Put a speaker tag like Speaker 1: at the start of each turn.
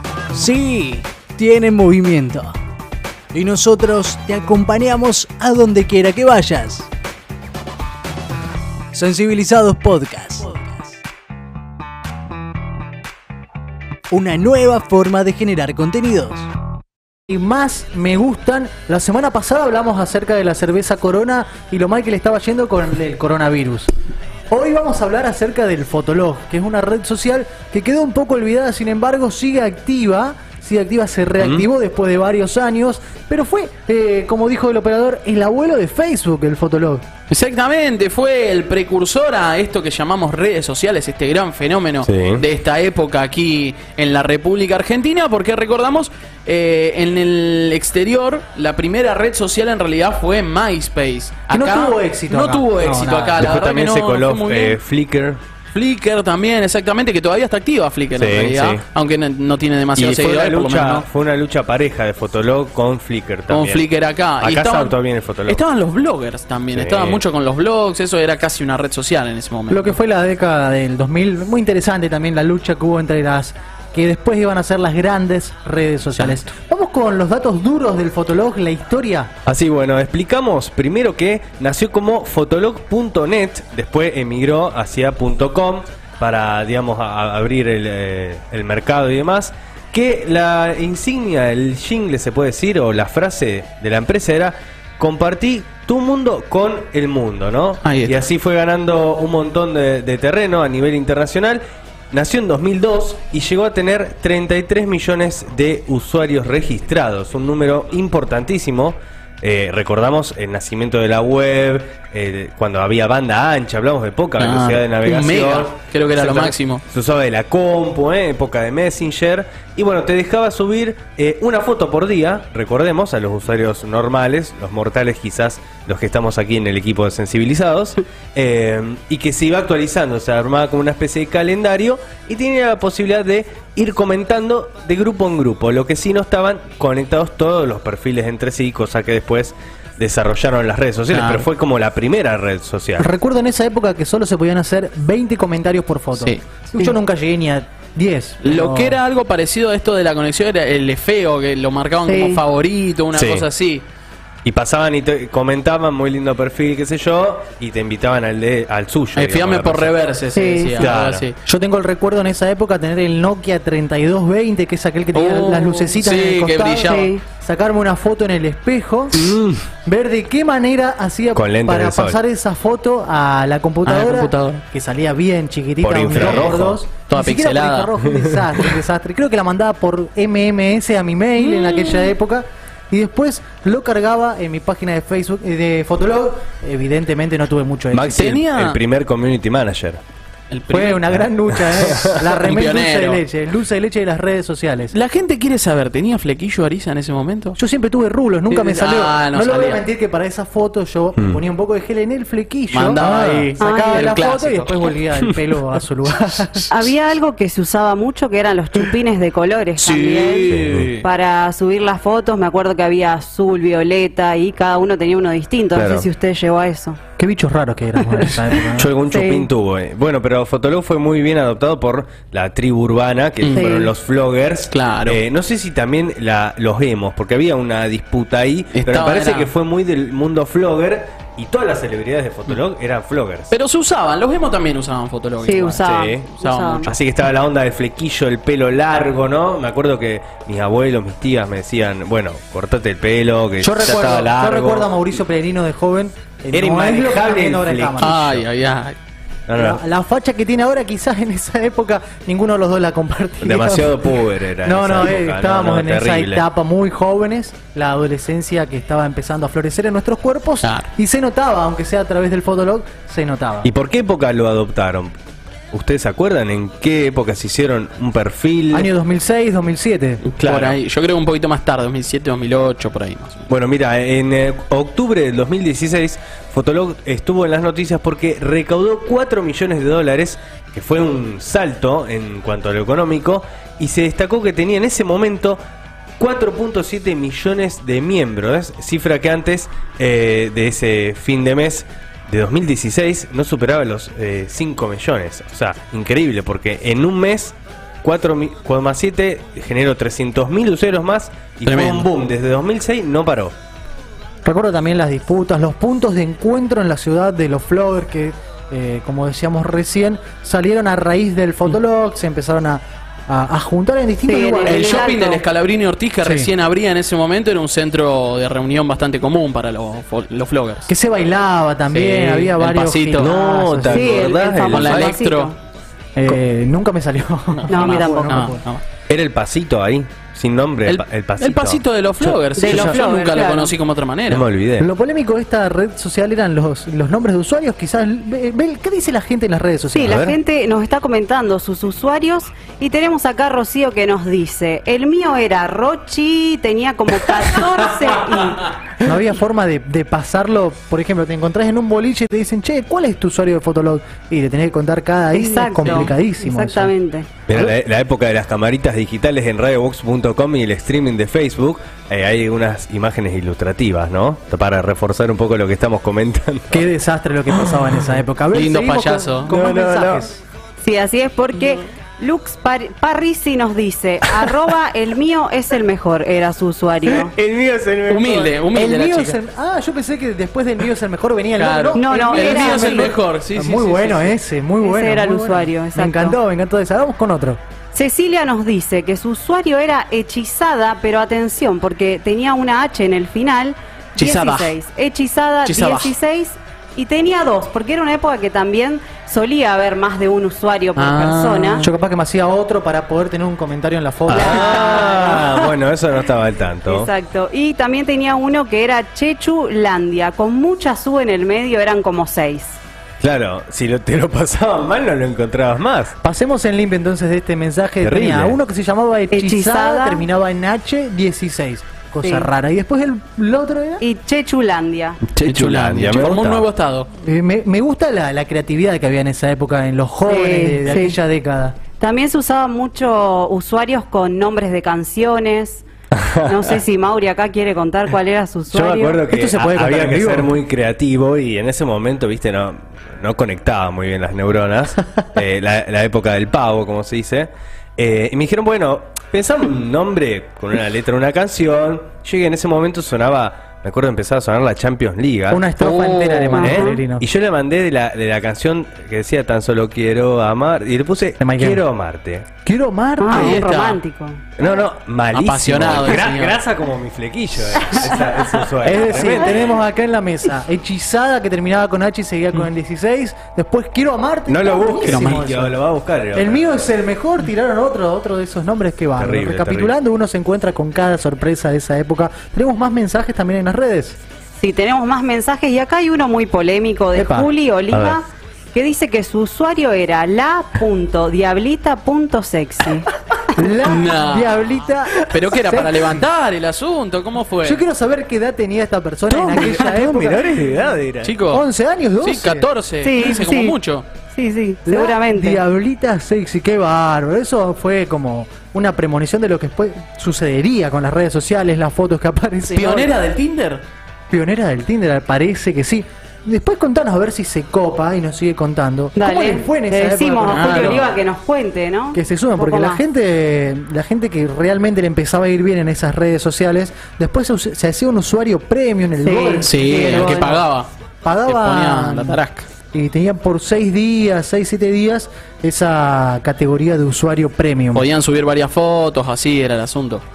Speaker 1: Sí, tienen movimiento. Y nosotros te acompañamos a donde quiera que vayas. Sensibilizados Podcast. Una nueva forma de generar contenidos.
Speaker 2: y más me gustan. La semana pasada hablamos acerca de la cerveza Corona y lo mal que le estaba yendo con el coronavirus. Hoy vamos a hablar acerca del Fotolog, que es una red social que quedó un poco olvidada, sin embargo sigue activa. Sigue activa, se reactivó después de varios años, pero fue, eh, como dijo el operador, el abuelo de Facebook, el Fotolog.
Speaker 3: Exactamente, fue el precursor a esto que llamamos redes sociales, este gran fenómeno
Speaker 4: Sí.
Speaker 3: de esta época aquí en la República Argentina, porque recordamos, eh, en el exterior, la primera red social en realidad fue MySpace.
Speaker 2: Que no tuvo éxito
Speaker 3: No
Speaker 2: acá.
Speaker 3: tuvo
Speaker 2: No,
Speaker 3: éxito
Speaker 2: nada.
Speaker 3: acá, Ah, la
Speaker 4: Después
Speaker 3: verdad
Speaker 4: también
Speaker 3: que no,
Speaker 4: se
Speaker 3: no fue
Speaker 4: coló
Speaker 3: muy
Speaker 4: eh,
Speaker 3: bien.
Speaker 4: Flickr.
Speaker 3: Flickr también, exactamente, que todavía está activa Flickr
Speaker 4: Sí,
Speaker 3: en realidad,
Speaker 4: sí.
Speaker 3: aunque no, no tiene
Speaker 4: Y
Speaker 3: demasiados
Speaker 4: fue una,
Speaker 3: seguidores, por Ah, lo menos,
Speaker 4: lucha,
Speaker 3: ¿no?
Speaker 4: fue una lucha pareja de Fotolog con Flickr también.
Speaker 3: Con Flickr acá.
Speaker 4: Acá saltó bien el Fotolog.
Speaker 3: Estaban los bloggers también,
Speaker 4: Sí.
Speaker 3: estaban mucho con los blogs, eso era casi una red social en ese momento.
Speaker 2: Lo que fue la década del 2000, muy interesante también la lucha que hubo entre las que después iban a ser las grandes redes sociales. Vamos con los datos duros del Fotolog, la historia.
Speaker 4: Así bueno, explicamos primero que nació como fotolog.net, después emigró hacia .com para, digamos, a- a- abrir el, eh, el mercado y demás. Que la insignia, el jingle se puede decir, o la frase de la empresa era compartí tu mundo con el mundo, ¿no?
Speaker 3: Ahí
Speaker 4: Y
Speaker 3: está.
Speaker 4: así fue ganando un montón de, de terreno a nivel internacional. Nació en 2002 y llegó a tener 33 millones de usuarios registrados, un número importantísimo. Eh, recordamos el nacimiento de la web, eh, cuando había banda ancha, hablamos de poca
Speaker 3: Ah,
Speaker 4: velocidad de
Speaker 3: un
Speaker 4: navegación.
Speaker 3: mega, creo que era lo
Speaker 4: Exactamente.
Speaker 3: máximo.
Speaker 4: Se usaba de la compu, ¿eh? época de Messenger. Y bueno, te dejaba subir eh, una foto por día, recordemos, a los usuarios normales, los mortales quizás, los que estamos aquí en el equipo de sensibilizados. eh, y que se iba actualizando, se armaba como una especie de calendario y tenía la posibilidad de ir comentando de grupo en grupo. Lo que sí no estaban conectados todos los perfiles entre sí, cosa que después desarrollaron las redes sociales,
Speaker 3: Claro.
Speaker 4: pero fue como la primera red social.
Speaker 2: Recuerdo en esa época que solo se podían hacer 20 comentarios por foto.
Speaker 3: Sí.
Speaker 2: Yo nunca llegué ni a 10.
Speaker 3: Lo
Speaker 2: No.
Speaker 3: que era algo parecido a esto de la conexión era el feo, que lo marcaban
Speaker 2: Sí.
Speaker 3: como favorito, una
Speaker 4: Sí.
Speaker 3: cosa así.
Speaker 4: Y pasaban y te comentaban, muy lindo perfil, qué sé yo, y te invitaban al de, al suyo.
Speaker 3: Eh, fíame
Speaker 4: digamos,
Speaker 3: por
Speaker 4: la
Speaker 3: reverse, se
Speaker 2: Sí.
Speaker 3: decía.
Speaker 4: Claro.
Speaker 3: algo así.
Speaker 2: Yo tengo el recuerdo en esa época tener el Nokia 3220, que es aquel que tenía
Speaker 3: Oh,
Speaker 2: las lucecitas
Speaker 3: sí,
Speaker 2: en el
Speaker 3: que
Speaker 2: costado.
Speaker 3: brillaba.
Speaker 2: Sí. Sacarme una foto en el espejo, ver de qué manera hacía
Speaker 4: Con lentes
Speaker 2: para
Speaker 4: de sol.
Speaker 2: pasar esa foto a la computadora,
Speaker 3: computadora.
Speaker 2: que salía bien chiquitita,
Speaker 4: Por
Speaker 2: un dos
Speaker 4: infrarrojo.
Speaker 2: por dos.
Speaker 3: Toda
Speaker 2: Ni siquiera por
Speaker 3: pixelada.
Speaker 2: infrarrojo, un desastre, un desastre. Creo que la mandaba por MMS a mi mail en aquella época. Y después lo cargaba en mi página de Facebook, eh, de Fotolog. Evidentemente no tuve mucho éxito.
Speaker 4: Maxi, el-
Speaker 3: Tenía-
Speaker 4: el primer community manager.
Speaker 3: El primer-
Speaker 2: Fue una gran lucha, ¿eh? La
Speaker 3: Un
Speaker 2: remera dulce de
Speaker 3: pionero.
Speaker 2: leche, el dulce de leche de las redes sociales.
Speaker 3: La gente quiere saber, ¿tenía flequillo Ariza en ese momento?
Speaker 2: Yo siempre tuve rulos, nunca me
Speaker 3: Ah,
Speaker 2: salió.
Speaker 3: no
Speaker 2: no lo voy
Speaker 3: salía.
Speaker 2: a mentir que para esa foto yo me ponía un poco de gel en el flequillo.
Speaker 3: Mandaba ahí.
Speaker 2: Sacaba
Speaker 3: Ay, el
Speaker 2: la foto
Speaker 3: clásico.
Speaker 2: y después volvía el pelo a su lugar.
Speaker 5: Había algo que se usaba mucho que eran los chupines de colores
Speaker 3: Sí.
Speaker 5: también. Para subir las fotos, me acuerdo que había azul, violeta y cada uno tenía uno distinto. No
Speaker 4: Claro.
Speaker 5: sé si usted llegó a eso.
Speaker 2: Qué bichos raros que éramos en esa época. ¿no?
Speaker 4: Yo algún
Speaker 5: Sí.
Speaker 4: chupín tuvo. eh. Bueno, pero Fotolog fue muy bien adoptado por la tribu urbana, que fueron los floggers.
Speaker 3: Claro.
Speaker 4: Eh, no sé si también la, los emos, porque había una disputa ahí. pero
Speaker 3: Estaba,
Speaker 4: me parece
Speaker 3: era-
Speaker 4: que fue muy del mundo flogger y todas las celebridades de Fotolog eran floggers.
Speaker 3: Pero se usaban, los emo también usaban fotolog.
Speaker 5: Sí,
Speaker 3: igual.
Speaker 5: usaba.
Speaker 4: Sí,
Speaker 3: usaba
Speaker 5: usaba.
Speaker 3: mucho.
Speaker 4: Así que estaba la onda del flequillo, el pelo largo, ¿no? Me acuerdo que mis abuelos, mis tías me decían, bueno, cortate el pelo, que
Speaker 2: Yo
Speaker 4: ya estaba
Speaker 2: recuerdo, yo
Speaker 4: largo.
Speaker 2: recuerdo a Mauricio Pellerino de joven. eh, no
Speaker 4: Era
Speaker 2: es lo que está
Speaker 4: inmanejable
Speaker 2: viendo ahora en
Speaker 4: el
Speaker 2: cámara.
Speaker 3: Ay, ay, ay.
Speaker 4: No, no,
Speaker 2: La,
Speaker 4: no.
Speaker 2: la facha que tiene ahora, quizás en esa época ninguno de los dos la compartía.
Speaker 4: Demasiado puber era
Speaker 2: No,
Speaker 4: esa
Speaker 2: no,
Speaker 4: época,
Speaker 2: eh,
Speaker 4: no,
Speaker 2: estábamos
Speaker 4: no,
Speaker 2: en
Speaker 4: terrible.
Speaker 2: esa etapa muy jóvenes, la adolescencia que estaba empezando a florecer en nuestros cuerpos
Speaker 3: Claro.
Speaker 2: y se notaba, aunque sea a través del fotolog, se notaba.
Speaker 4: ¿Y por qué época lo adoptaron? ¿Ustedes se acuerdan en qué época se hicieron un perfil?
Speaker 2: Año 2006, 2007.
Speaker 4: Claro.
Speaker 3: Por ahí, yo creo que un poquito más tarde, 2007, 2008, por ahí más o menos.
Speaker 4: Bueno, mira, en eh, octubre del 2016, Fotolog estuvo en las noticias porque recaudó 4 millones de dólares, que fue un salto en cuanto a lo económico, y se destacó que tenía en ese momento 4.7 millones de miembros, cifra que antes eh, de ese fin de mes de 2016 no superaba los eh, 5 millones. O sea, increíble, porque en un mes 4,7 generó 300.000 usuarios más y fue
Speaker 3: Tremendo.
Speaker 4: un boom. Desde 2006 no paró.
Speaker 2: Recuerdo también las disputas, los puntos de encuentro en la ciudad de los Flowers que, eh, como decíamos recién, salieron a raíz del Fotolog, se empezaron a, a- a juntar en distintos
Speaker 5: Sí, en
Speaker 2: lugares.
Speaker 3: El
Speaker 5: El
Speaker 3: shopping
Speaker 5: Alto.
Speaker 3: del Escalabrini Ortiz, que
Speaker 2: Sí.
Speaker 3: recién abría en ese momento, era un centro de reunión bastante común para los, fo- los floggers.
Speaker 2: Que se bailaba también,
Speaker 3: Sí,
Speaker 2: había
Speaker 3: el
Speaker 2: varios.
Speaker 3: pasito.
Speaker 2: gimnasios,
Speaker 4: No, ¿te
Speaker 5: Sí, el- el
Speaker 4: acordás?
Speaker 5: famoso
Speaker 3: Con la
Speaker 5: pasito.
Speaker 3: electro.
Speaker 2: eh, nunca me salió.
Speaker 5: No, a mí
Speaker 3: jamás.
Speaker 5: tampoco.
Speaker 3: No, no.
Speaker 4: Era el pasito ahí, sin nombre, el, pa- el pasito.
Speaker 3: de los floggers.
Speaker 5: De
Speaker 3: sí,
Speaker 5: los
Speaker 3: yo
Speaker 5: floggers,
Speaker 3: nunca lo
Speaker 5: claro.
Speaker 3: conocí como otra manera.
Speaker 4: No me olvidé.
Speaker 2: Lo polémico de esta red social eran los, los nombres de usuarios, quizás. ve- ve- ¿Qué dice la gente en las redes
Speaker 5: Sí,
Speaker 2: sociales?
Speaker 4: A
Speaker 5: la
Speaker 4: ver.
Speaker 5: gente nos está comentando sus usuarios y tenemos acá a Rocío que nos dice, el mío era Rochi, tenía como 14 y...
Speaker 2: No había forma de, de pasarlo. Por ejemplo, te encontrás en un boliche y te dicen, che, ¿cuál es tu usuario de Fotolog? Y le tenés que contar cada ahí. Es complicadísimo. eso.
Speaker 5: Exactamente.
Speaker 4: Era la, la época de las camaritas digitales en radiobox.com y el streaming de Facebook. Eh, hay unas imágenes ilustrativas, ¿no? Para reforzar un poco lo que estamos comentando.
Speaker 2: Qué desastre lo que pasaba en esa época. A ver,
Speaker 3: Lindo
Speaker 2: seguimos
Speaker 3: payaso.
Speaker 2: Con, con
Speaker 4: No,
Speaker 2: más
Speaker 4: no, no.
Speaker 2: mensajes.
Speaker 5: Sí, así es porque Lux Par- Parrisi nos dice, arroba el mío es el mejor, era su usuario.
Speaker 3: Eh.
Speaker 4: El mío es el
Speaker 3: Humilde, humilde
Speaker 2: El
Speaker 3: la
Speaker 2: mío
Speaker 3: chica.
Speaker 2: es el. Ah, yo pensé que después del mío es el mejor venía el
Speaker 3: Claro.
Speaker 2: otro.
Speaker 5: No, no,
Speaker 3: el
Speaker 5: era-
Speaker 3: mío es el mejor. Sí, sí,
Speaker 2: Ah, muy
Speaker 3: sí,
Speaker 2: bueno
Speaker 3: sí, sí.
Speaker 2: ese, muy
Speaker 5: Ese
Speaker 2: bueno.
Speaker 5: era el
Speaker 2: muy bueno.
Speaker 5: usuario, exacto.
Speaker 2: Me encantó, me encantó ese. Vamos con otro.
Speaker 5: Cecilia nos dice que su usuario era hechizada, pero atención, porque tenía una H en el final.
Speaker 3: Hechizada.
Speaker 5: 16. Hechizada,
Speaker 3: Hechizada.
Speaker 5: 16. Y tenía dos, porque era una época que también solía haber más de un usuario por
Speaker 3: Ah,
Speaker 5: persona.
Speaker 2: Yo capaz que me hacía otro para poder tener un comentario en la foto.
Speaker 4: Ah, bueno, eso no estaba al tanto.
Speaker 5: Exacto. Y también tenía uno que era Chechu Landia, con mucha su en el medio, eran como seis.
Speaker 4: Claro, si lo, te lo pasaban mal, no lo encontrabas más.
Speaker 2: Pasemos en limpio entonces de este mensaje.
Speaker 4: Terrible.
Speaker 2: Tenía uno que se llamaba hechizada,
Speaker 5: Hechizada.
Speaker 2: terminaba en H16. Cosa
Speaker 5: Sí.
Speaker 2: rara. Y después el, el otro era.
Speaker 5: Y Chechulandia.
Speaker 4: Che, Chulandia, me
Speaker 3: Formó
Speaker 4: gusta.
Speaker 3: un nuevo estado.
Speaker 2: Eh, me, me gusta la, la creatividad que había en esa época, en los jóvenes
Speaker 5: Sí,
Speaker 2: de, de
Speaker 5: sí.
Speaker 2: aquella década.
Speaker 5: También se usaban mucho usuarios con nombres de canciones. No sé si Mauri acá quiere contar cuál era su
Speaker 4: Yo
Speaker 5: usuario.
Speaker 4: me acuerdo que
Speaker 2: Esto se puede
Speaker 4: a-
Speaker 2: contar
Speaker 4: había
Speaker 2: en
Speaker 4: que
Speaker 2: vivo.
Speaker 4: ser muy creativo y en ese momento, viste, no, no conectaba muy bien las neuronas. Eh, la, la época del pavo, como se dice. Eh, y me dijeron, bueno, pensamos un nombre con una letra, una canción. Llegué en ese momento sonaba, me acuerdo empezaba a sonar la Champions League.
Speaker 2: Una estrofa
Speaker 3: Oh,
Speaker 2: entera de Manuel
Speaker 4: ¿Eh?
Speaker 2: Pellegrino.
Speaker 4: Y yo le mandé de la, de la canción que decía tan solo quiero amar. Y le puse
Speaker 2: De Michael.
Speaker 4: quiero amarte.
Speaker 2: Quiero amar.
Speaker 5: Ah,
Speaker 3: Ahí
Speaker 5: un
Speaker 3: está.
Speaker 5: romántico.
Speaker 4: No, no, malísimo.
Speaker 3: Apasionado el señor.
Speaker 4: grasa como mi flequillo. eh. Esa- ese usuario.
Speaker 2: Es decir,
Speaker 4: Tremendo.
Speaker 2: tenemos acá en la mesa hechizada que terminaba con H y seguía con el 16. Después quiero amarte.
Speaker 4: No lo
Speaker 2: Está
Speaker 4: busques,
Speaker 2: buenísimo
Speaker 4: sí,
Speaker 2: eso.
Speaker 4: que lo va a buscar.
Speaker 2: El mío es el mejor, tiraron otro, otro de esos nombres que van.
Speaker 4: Terrible,
Speaker 2: Recapitulando, uno se encuentra con cada sorpresa de esa época. Tenemos más mensajes también en las redes.
Speaker 5: Sí, tenemos más mensajes y acá hay uno muy polémico de
Speaker 2: Epa.
Speaker 5: Juli
Speaker 4: A
Speaker 5: Oliva que dice que su usuario era la.diablita.sexy.
Speaker 2: La
Speaker 3: No.
Speaker 2: diablita.
Speaker 3: Pero que era para
Speaker 2: sexy.
Speaker 3: levantar el asunto, ¿cómo fue?
Speaker 2: Yo quiero saber qué edad tenía esta persona en aquella
Speaker 4: Todos
Speaker 2: época.
Speaker 4: menores de edad era.
Speaker 3: Chicos.
Speaker 2: 11 años, 12.
Speaker 3: Sí, 14, 15 Eh, como mucho.
Speaker 5: Sí, sí,
Speaker 2: La
Speaker 5: seguramente.
Speaker 2: Diablita sexy, qué bárbaro. Eso fue como una premonición de lo que después sucedería con las redes sociales, las fotos que aparecen.
Speaker 3: ¿Pionera del Tinder?
Speaker 2: Pionera del Tinder, parece que sí. Después contanos a ver si se copa y nos sigue contando. ¿Cómo
Speaker 5: Dale,
Speaker 2: le fue en
Speaker 5: le
Speaker 2: esa época
Speaker 5: decimos
Speaker 2: con
Speaker 5: a Juli
Speaker 2: Tinder?
Speaker 3: Claro.
Speaker 5: Oliva que nos cuente, ¿no?
Speaker 2: Que se
Speaker 5: Un
Speaker 2: suban, porque
Speaker 5: poco
Speaker 2: la
Speaker 5: más.
Speaker 2: gente, la gente que realmente le empezaba a ir bien en esas redes sociales, después se, us- se hacía un usuario premium, el
Speaker 5: Sí.
Speaker 2: Gold.
Speaker 3: Sí,
Speaker 5: Sí,
Speaker 3: el
Speaker 5: bueno.
Speaker 3: que pagaba.
Speaker 2: Pagaba
Speaker 3: Te ponía la tarasca.
Speaker 2: y tenía por 6 días, 6, 7 días esa categoría de usuario premium.
Speaker 3: Podían subir varias fotos, así era el asunto.